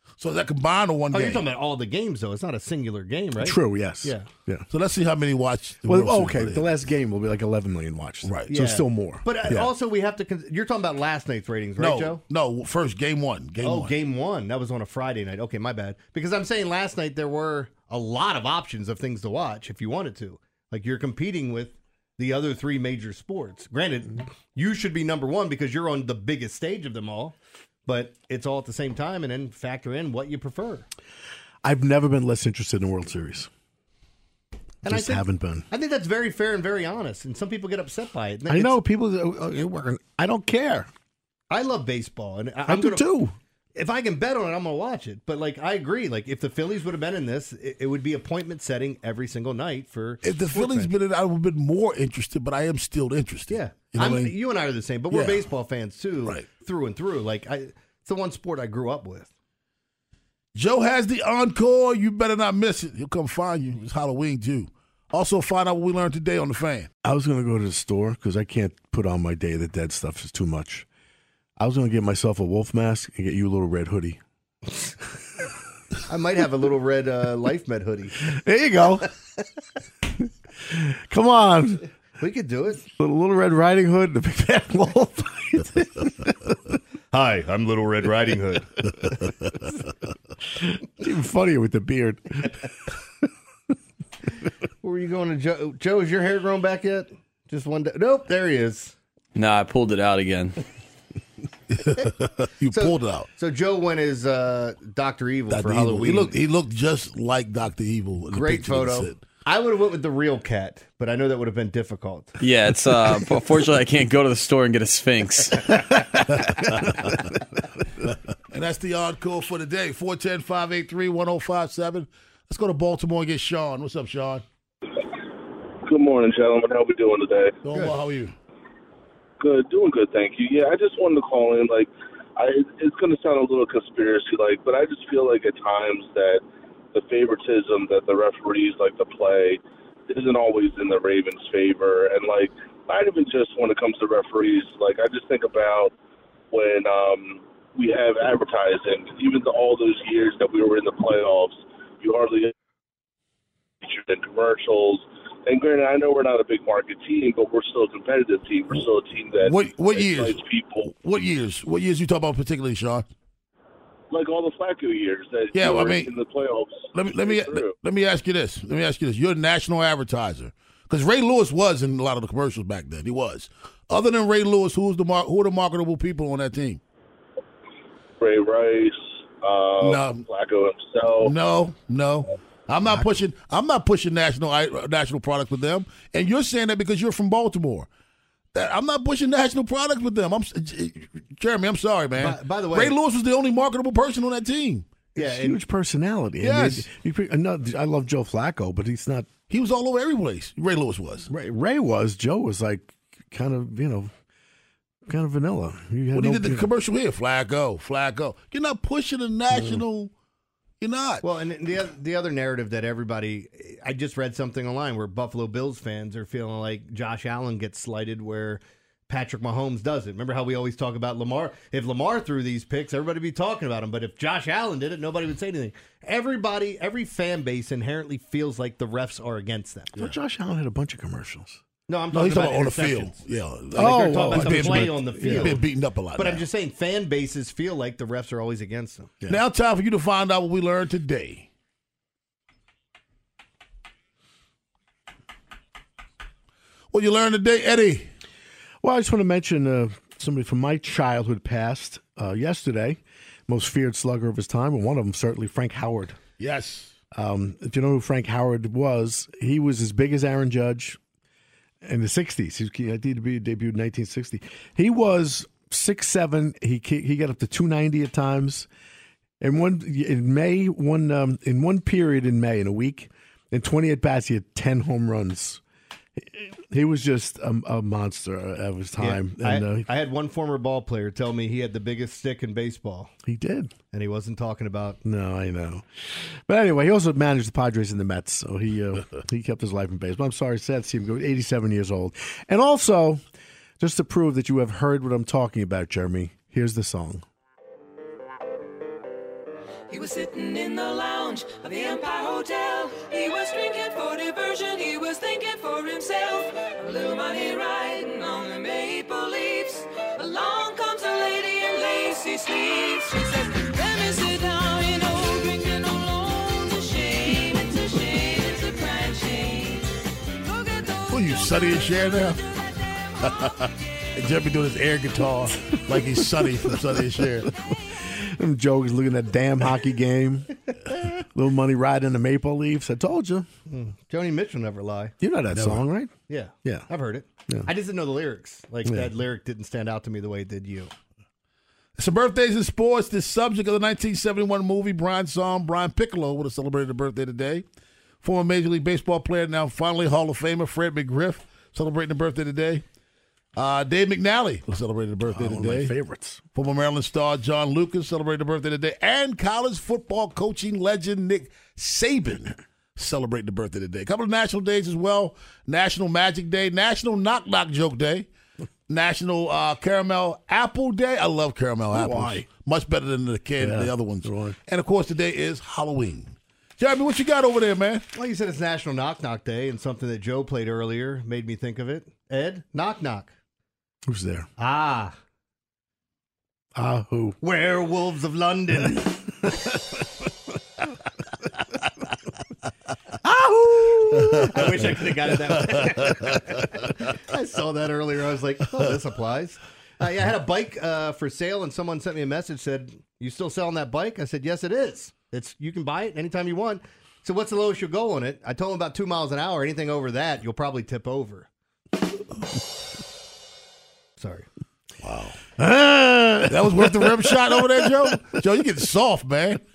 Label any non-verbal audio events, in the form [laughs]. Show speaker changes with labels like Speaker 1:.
Speaker 1: So that combined or one
Speaker 2: Oh,
Speaker 1: game?
Speaker 2: you're talking about all the games though. It's not a singular game, right?
Speaker 3: True. Yes.
Speaker 2: Yeah.
Speaker 3: Yeah.
Speaker 1: So let's see how many watch. the
Speaker 3: Well,
Speaker 1: World
Speaker 3: okay. The last game will be like 11 million watched.
Speaker 1: Right.
Speaker 3: So still more.
Speaker 2: But uh,
Speaker 3: Yeah.
Speaker 2: also we have to. Con- you're talking about last night's ratings, right,
Speaker 1: no,
Speaker 2: Joe?
Speaker 1: no. First game one. Game
Speaker 2: oh,
Speaker 1: one.
Speaker 2: game one. That was on a Friday night. Okay, my bad. Because I'm saying last night there were a lot of options of things to watch if you wanted to. Like you're competing with the other three major sports. Granted, you should be number one because you're on the biggest stage of them all. But it's all at the same time, and then factor in what you prefer.
Speaker 3: I've never been less interested in World Series.
Speaker 2: And I
Speaker 3: Just
Speaker 2: think-
Speaker 3: haven't been.
Speaker 2: I think that's very fair and very honest. And some people get upset by it.
Speaker 3: I know people. uh, uh, you're working- I don't care.
Speaker 2: I love baseball, and I,
Speaker 3: I
Speaker 2: I'm
Speaker 3: do
Speaker 2: gonna,
Speaker 3: too.
Speaker 2: If I can bet on it, I'm gonna watch it. But like, I agree. Like, if the Phillies would have been in this, it, it would be appointment setting every single night for.
Speaker 1: If the Phillies
Speaker 2: fans.
Speaker 1: been in, I would have been more interested, but I am still interested.
Speaker 2: yeah,
Speaker 1: You know
Speaker 2: I'm,
Speaker 1: I mean?
Speaker 2: you and I are the same, but we're
Speaker 1: Yeah.
Speaker 2: baseball fans too,
Speaker 1: Right.
Speaker 2: through and through. Like, I, it's the one sport I grew up with.
Speaker 1: Joe has the encore. You better not miss it. He'll come find you. It's Halloween too. Also, find out what we learned today on the fan.
Speaker 3: I was going to go to the store because I can't put on my Day of the Dead stuff. It's too much. I was going to get myself a wolf mask and get you a little red hoodie.
Speaker 2: I might have a little red uh, Life Med hoodie.
Speaker 3: There you go. [laughs] Come on.
Speaker 2: We could do it.
Speaker 3: Little, little Red Riding Hood, the big bad wolf. [laughs]
Speaker 2: Hi, I'm Little Red Riding Hood.
Speaker 3: It's even funnier with the beard.
Speaker 2: Where were you going to Joe? Joe, is your hair grown back yet? Just one day. Nope, there he is.
Speaker 4: No, I pulled it out again. [laughs]
Speaker 1: you pulled it out.
Speaker 2: So Joe went as uh, Doctor Evil
Speaker 1: Dr.
Speaker 2: for
Speaker 1: Evil.
Speaker 2: Halloween.
Speaker 1: He looked. He looked just like Doctor Evil. in the
Speaker 2: Great
Speaker 1: picture that
Speaker 2: photo.
Speaker 1: sent.
Speaker 2: I would have went with the real cat, but I know that would have been difficult.
Speaker 4: Yeah, it's uh [laughs] unfortunately I can't go to the store and get a Sphynx.
Speaker 1: And that's the encore for the day. 410-583-1057. Let's go to Baltimore and get Sean. What's up, Sean?
Speaker 5: Good morning, gentlemen. How we doing today?
Speaker 1: Doing well. How are you?
Speaker 5: Good, doing good, thank you. Yeah, I just wanted to call in. Like, I it's going to sound a little conspiracy like, but I just feel like at times that the favoritism that the referees like to play isn't always in the Ravens' favor, and like not even just when it comes to referees. Like, I just think about when um, we have advertising, even to all those years that we were in the playoffs, you hardly featured in commercials. And granted, I know we're not a big market team, but we're still a competitive team. We're still a team that
Speaker 1: What what years?
Speaker 5: people.
Speaker 1: What years? What years you talk about particularly, Sean?
Speaker 5: Like all the Flacco years that
Speaker 1: Yeah, well, I mean,
Speaker 5: in the playoffs.
Speaker 1: Let me let me
Speaker 5: True.
Speaker 1: let me ask you this. Let me ask you this. You're a national advertiser because Ray Lewis was in a lot of the commercials back then. He was. Other than Ray Lewis, who's the mar- who are the marketable people on that team?
Speaker 5: Ray Rice, uh,
Speaker 1: No.
Speaker 5: Flacco himself.
Speaker 1: No, no. I'm not pushing. I'm not pushing national national products with them. And you're saying that because you're from Baltimore. That I'm not pushing national products with them. I'm Jeremy. I'm sorry, man.
Speaker 2: By- by the way-
Speaker 1: Ray Lewis was the only marketable person on that team.
Speaker 2: Yeah,
Speaker 3: It's huge personality. I mean,
Speaker 1: Yes.
Speaker 3: you pre- I know- I love Joe Flacco, but he's not.
Speaker 1: He was all over every place. Ray Lewis was.
Speaker 3: Ray, Ray was. Joe was like kind of, you know, kind of vanilla. You had
Speaker 1: When he did the commercial here, Flacco, Flacco. You're not pushing a national. You're not.
Speaker 2: Well, and the the other narrative that everybody, I just read something online where Buffalo Bills fans are feeling like Josh Allen gets slighted where Patrick Mahomes doesn't. Remember how we always talk about Lamar? If Lamar threw these picks, everybody would be talking about him. But if Josh Allen did it, nobody would say anything. Everybody, every fan base inherently feels like the refs are against them.
Speaker 3: Well, Josh Allen had a bunch of commercials.
Speaker 2: No, I'm
Speaker 1: No,
Speaker 2: talking
Speaker 1: he's talking
Speaker 2: about,
Speaker 1: about on the field.
Speaker 2: interceptions.
Speaker 1: Yeah.
Speaker 2: Like
Speaker 1: Oh,
Speaker 2: they're talking
Speaker 1: oh,
Speaker 2: about
Speaker 1: he's
Speaker 2: the
Speaker 1: been-
Speaker 2: play on the
Speaker 1: he's
Speaker 2: field.
Speaker 1: been beaten up a lot
Speaker 2: But I'm just saying, fan bases feel like the refs are always against them.
Speaker 1: Now, time for you to find out what we learned today. What you learned today, Eddie?
Speaker 3: Well, I just want to mention uh, somebody from my childhood past uh, yesterday, most feared slugger of his time, and one of them certainly Frank Howard.
Speaker 1: Yes.
Speaker 3: Um, if you know who Frank Howard was, he was as big as Aaron Judge in the '60s. He, debuted, debuted in 1960. He was six seven. He he got up to 290 at times. And one in May, one um, in one period in May in a week, in 20 at bats, he had 10 home runs. He was just a, a monster of his time.
Speaker 2: Yeah,
Speaker 3: and
Speaker 2: I,
Speaker 3: uh,
Speaker 2: I had one former ball player tell me he had the biggest stick in baseball.
Speaker 3: He did.
Speaker 2: And he wasn't talking about.
Speaker 3: No, I know. But anyway, he also managed the Padres and the Mets, so he uh, [laughs] he kept his life in baseball. I'm sorry, sad to see him go. 87 years old. And also, just to prove that you have heard what I'm talking about, Jeremy, here's the song.
Speaker 6: He was sitting in the lounge of the Empire Hotel. He was drinking for diversion. He was thinking for himself. A little money riding on the Maple Leafs. Along comes a lady in lacy sleeves. She says, Let me sit down, you know, drinking alone's a shame. It's a shame, it's a crying shame. Look at those
Speaker 1: Who you, Sonny and Cher now? [laughs] and Jeremy doing his air guitar like he's Sonny from Sonny and Cher. [laughs]
Speaker 3: Them jokes looking at that damn hockey game. Little money riding the maple leafs. I told you.
Speaker 2: Hmm. Joni Mitchell never lie.
Speaker 3: You know that
Speaker 2: Never.
Speaker 3: song, right?
Speaker 2: Yeah.
Speaker 3: Yeah.
Speaker 2: I've heard it.
Speaker 3: Yeah.
Speaker 2: I just didn't know the lyrics. Like
Speaker 1: Yeah.
Speaker 2: that lyric didn't stand out to me the way it did you.
Speaker 1: Some birthdays in sports. The subject of the 1971 movie, Brian Song, Brian Piccolo, would have celebrated a birthday today. Former Major League Baseball player, now finally Hall of Famer, Fred McGriff, celebrating a birthday today. Uh, Dave McNally was celebrating a birthday
Speaker 3: Oh, one of my
Speaker 1: today.
Speaker 3: favorites.
Speaker 1: Former Maryland star John Lucas celebrated a birthday today. And college football coaching legend Nick Saban celebrating the birthday today. A couple of national days as well. National Magic Day, National Knock Knock Joke Day, [laughs] National uh, Caramel Apple Day. I love caramel apples.
Speaker 3: Why?
Speaker 1: Much better than the can
Speaker 3: Yeah,
Speaker 1: the other ones.
Speaker 3: right.
Speaker 1: And of course, today is Halloween. Jeremy, what you got over there, man?
Speaker 2: Well, you said it's National Knock Knock Day, and something that Joe played earlier made me think of it. Ed, knock knock.
Speaker 3: Who's there?
Speaker 2: Ah,
Speaker 3: Ah, who?
Speaker 2: Werewolves of London. [laughs] Ahu. I wish I could have got it that way. [laughs] I saw that earlier. I was like, oh, this applies. Uh, yeah, I had a bike uh, for sale, and someone sent me a message said, "You still selling that bike?" I said, "Yes, it is. It's you can buy it anytime you want." So, what's the lowest you'll go on it? I told him about two miles an hour. Anything over that, you'll probably tip over. Sorry.
Speaker 1: Wow. that was worth the rim shot over there, Joe. [laughs] Joe, you getting soft, man.